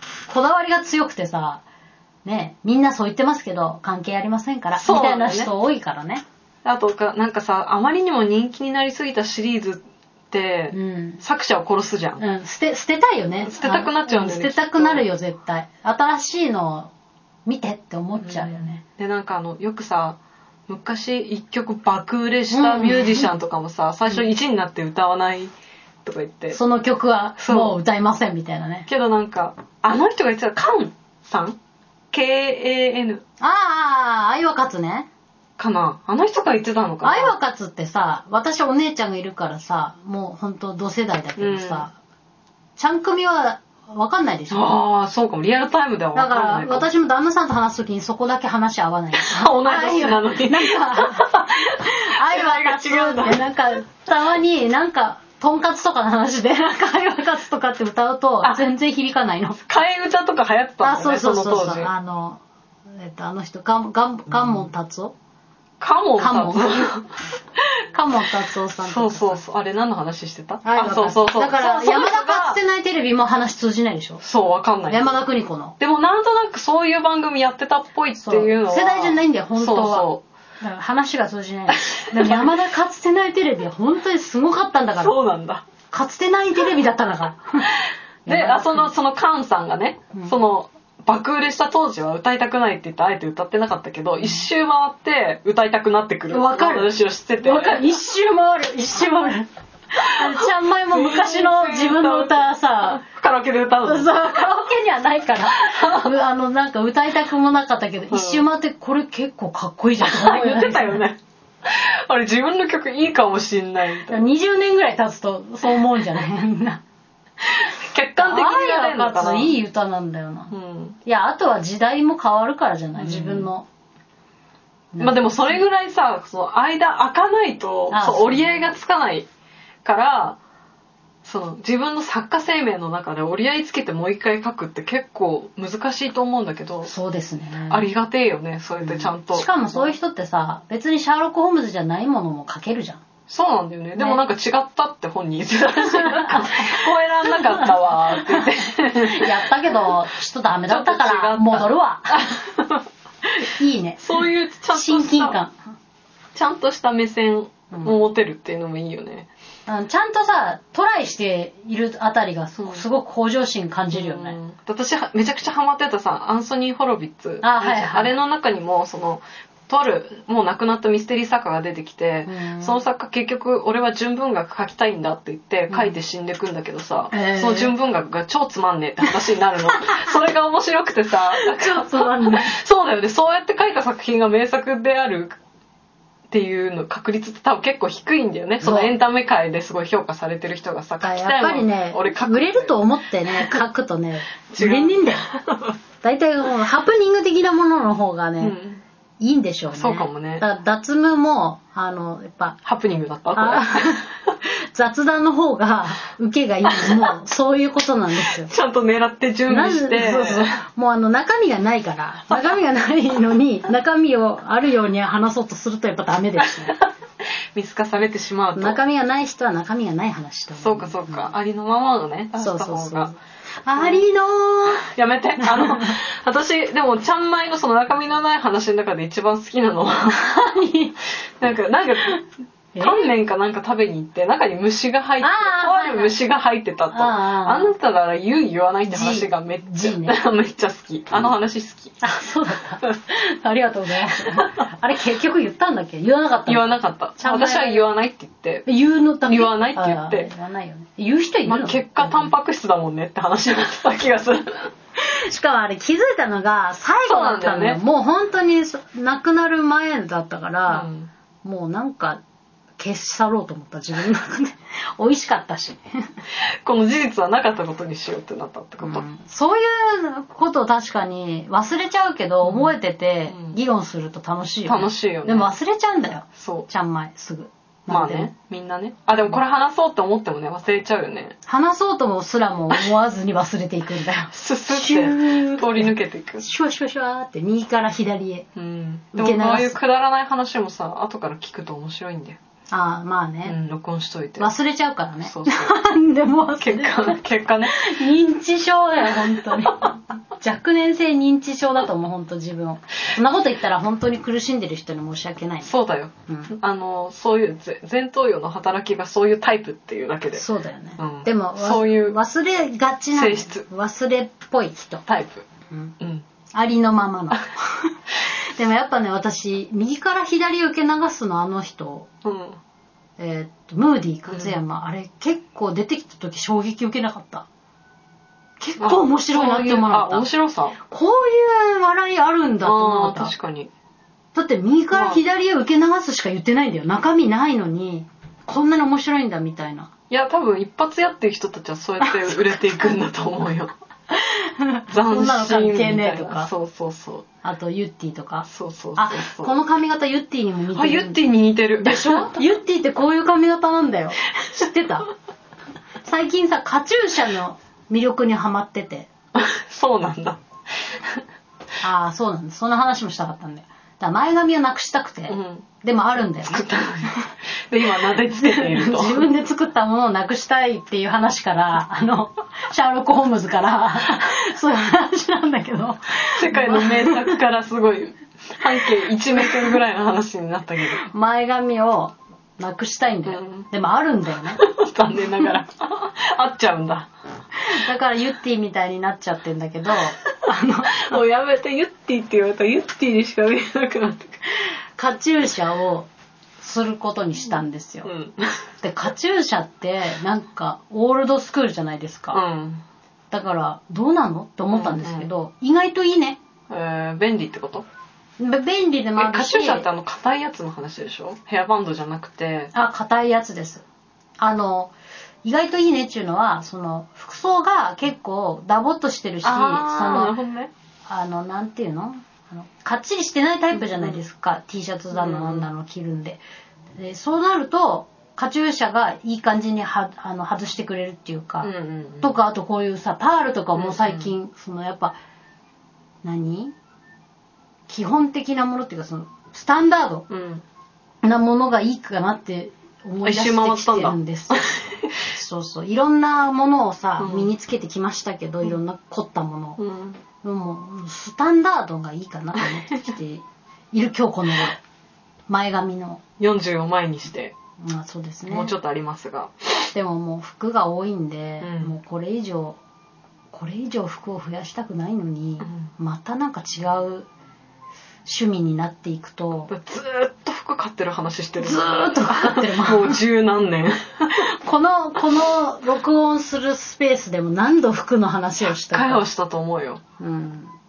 こだわりが強くてさねみんなそう言ってますけど関係ありませんから、そみうたないんだなよね人多いからね。あとか、なんかさ、あまりにも人気になりすぎたシリーズって、うん作者を殺すじゃん。うん、捨て、捨てたいよね。捨てたくなっちゃうんだよね捨てたくなるよ、絶対。新しいのを見てって思っちゃうよね。でなんかあのよくさ昔一曲爆売れしたミュージシャンとかもさ、最初1になって歌わないとか言って、その曲はそうもう歌いませんみたいなね。けどなんかあの人が言ってたカンさん ?K-A-N ああ、愛は勝つね。かなあの人が言ってたのかな愛は勝つってさ、私お姉ちゃんがいるからさ、もうほんと同世代だけどさ、ちゃん組はわかんないでしょ。ああそうかもリアルタイムではだ分かからならい、かも私も旦那さんと話すときにそこだけ話合わない。同い年な のに愛はなんか、愛は勝つ違うんだって、なんか、たまになんか、とんかつとかの話で、なんか愛は勝つとかって歌うとあ、全然響かないの。替え歌とか流行ってたあ、んだそうよねそそうそのうそう当時あの、えっと、あの人、ガン、ガン、ガンモン達夫カモンカさモんン。カモン達夫さんとか。 そうそうそうあれ何の話してた愛はあ勝そうつそうそうだから、そう山田かつそうてないテレビも話通じないでしょ。そうわかんない山田邦子の。でもなんとなくそういう番組やってたっぽいっていうのはそう世代じゃないんだよ本当はそうそうだから話が通じない。で も山田かつてないテレビは本当にすごかったんだから。そうなんだ。かつてないテレビだったんだから。で、山あ田その、そのカンさんがね、うんその、爆売れした当時は歌いたくないって言って、あえて歌ってなかったけど、一周回って歌いたくなってくる。わかる話をして て。わかる。一周回る。一周回る。ちゃんまいも昔の自分の歌さ、カラオケで歌うそうの。カラオケにはないから、う あの、なんか歌いたくもなかったけど、うん一周回ってこれ結構かっこいいじゃんと 思うよ言ってたよ。ね。あれ自分の曲いいかもしんないみたいな。 20年ぐらい経つとそう思うんじゃないみんな。客観的にやれる愛がのかな。勝ついい歌なんだよな。うん。いや、あとは時代も変わるからじゃない、うん自分の。まあでもそれぐらいさ、その間開かないとあ、そうそう折り合いがつかないから、その自分の作家生命の中で折り合いつけてもう一回書くって結構難しいと思うんだけど、そうですね。ありがてえよね、それでちゃんと。しかもそういう人ってさ、別にシャーロック・ホームズじゃないものも書けるじゃ ん。そうなんだよね。でもなんか違ったって本人言ってたらしい。 なんか、超えらんなかったわーって言っ て。やったけど、ちょっとダメだったかちょっと違ったら、戻るわ。いいね。そういうちゃんとした親近感。ちゃんとした目線を持てるっていうのもいいよね。うんちゃんとさ、トライしているあたりがすうんすごく向上心感じるようね。ん私はめちゃくちゃハマってたさアンソニー・ホロビッツあはいはいあれの中にもそのとあるもう亡くなったミステリー作家が出てきて、うんその作家結局俺は純文学書きたいんだって言って書いて死んでくんだけどさ、へーその純文学が超つまんねえって話に なるのそれが面白くてさなんかそうなんだ。そうだよねそうやって書いた作品が名作であるっていうの確率って多分結構低いんだよねそのそうエンタメ界ですごい評価されてる人がさ書きたやいっもぱんりね、俺書く売れると思って ね、書くとね、違う売れねえん だよ。大体、ハプニング的なものの方がね、うんいいんでしょうね。そうかもねだ脱無も、あの、やっぱ、ハプニングだったこあ 雑談の方が受けがいいのも、そういうことなんですよれ。ちゃんと狙って準な備ぜしてそうそうもうあの中身がないから中身がないの に中身をあるように話そうとするとやっぱダメです ね見透かされてしまうと中身がない人は中身がない話とそうかそうか、ありのままのね出そしうたそう方そがうありのーや めてあの私でもちゃんまいのその中身のない話の中で一番好きなのはなんかなんかえ乾麺かなんか食べに行って中に虫が入ってあーとある虫が入ってたとはいはいあなたなら言う言わないって話がめっち G- ゃ、 G ね めっちゃ好きあの話好きあそうだったありがとうございますあれ結局言ったんだっけ言わなかった言わのなかったちゃんまい私は言わないって言って言うのだけ言わないって言ってあー言わないよね言う人いるまの、あ、結果タンパク質だもんねって話になってた気が するしかもあれ気づいたのが最後だったそうなんのだよよねもう本当にそ亡くなる前だったから、うんもうなんか消し去ろうと思った自分の中で 美味しかったし、この事実はなかったことにしようってなったってこと、そういうことを確かに忘れちゃうけど覚えててうん議論すると楽しいよ、楽しいよねでも忘れちゃうんだよそうちゃんまいすぐまあなんでねみんなねあでもこれ話そうって思ってもね忘れちゃうよね話そうともすらも思わずに忘れていくんだよ スッスってシュー通り抜けていくシュワシュワシュワーって右から左へうんで受け流もすこういうくだらない話もさ後から聞くと面白いんだよ、ああまあうね、ん、録音しといて忘れちゃうからねそうそうなんでも忘れ結ちゃう果 結果ね認知症だよ、本 当に。若年性認知症だと思う、本当自分を。そんなこと言ったら本当に苦しんでる人に申し訳ないね。そうだよ、うんあのそういうぜ前頭葉の働きがそういうタイプっていうだけでそうだよね。うんでも、わそういう忘れがちなの性質忘れっぽい人。タイプうんうんありのままの。でもやっぱね、私、右から左受け流すのあの人、うんえーっと、ムーディ勝山、あれ結構出てきた時衝撃受けなかった。結構面白いなって思わなあかそういうあ面った。白さこういう笑いあるんだと思わなあかあった確。かにだって右から左へ受け流すしか言ってないんだよ中身ないのにこんなに面白いんだみたいないや多分一発やってる人たちはそうやって売れていくんだと思うよ そん斬なの関新みた係ねいなえとかそうそうそうあとユッティとかそうそうそうあそうこの髪型ユッティにも似てるあユッティに似てるでし ょユッティってこういう髪型なんだよ知ってた最近さカチューシャの魅力にハマってて そうなんだああそうなんだその話もしたかったんだよだから前髪をなくしたくて、うんでもあるんだよ作ったのにで今撫でつけていると自分で作ったものをなくしたいっていう話から、あの、シャーロック・ホームズから、そういう話なんだけど、世界の名作からすごい半径1メートルぐらいの話になったけど。前髪をなくしたいんだよ、うんでもあるんだよね残念なが ら。合っちゃうんだ。だからユッティみたいになっちゃってんだけどあの もうやめて、ユッティって言われたらユッティにしか見えなくなってくカチューシャをすることにしたんですよ、る。うん。でカチューシャってなんかオールドスクールじゃないですか、うん。だからどうなのって思ったんですけど、意外といいねえー、便利ってことべ便利でもあえるカしチューシャってあの硬いやつの話でしょヘアバンドじゃなくて。あ硬いやつですあの意外といいねっていうのはその服装が結構ダボっとしてるしそーなるのほどね。あのなんていうのあのかっちりしてないタイプじゃないですか、T シャツだのなんだの着るんででそうなるとカチューシャがいい感じにはあの外してくれるっていうか、うんうんうん。とかあとこういうさパールとかも最近、そのやっぱ何基本的なものっていうかそのスタンダードうん。なものがいいかなって思い出してきてるんですよそうそういろんなものをさ、うん身につけてきましたけどいろんな凝ったものを、うん。でもスタンダードがいいかなと思ってきている今日こ の頃前髪の40を前にして、まあそうですねもうちょっとありますが。でももう服が多いんで、うんもうこれ以上これ以上服を増やしたくないのに、うまたなんか違う趣味になっていくとずーっと服買ってる話してる。ずーっとかかってる もう十何年。このこの録音するスペースでも何度服の話をした会か話、したと思うよ。うん、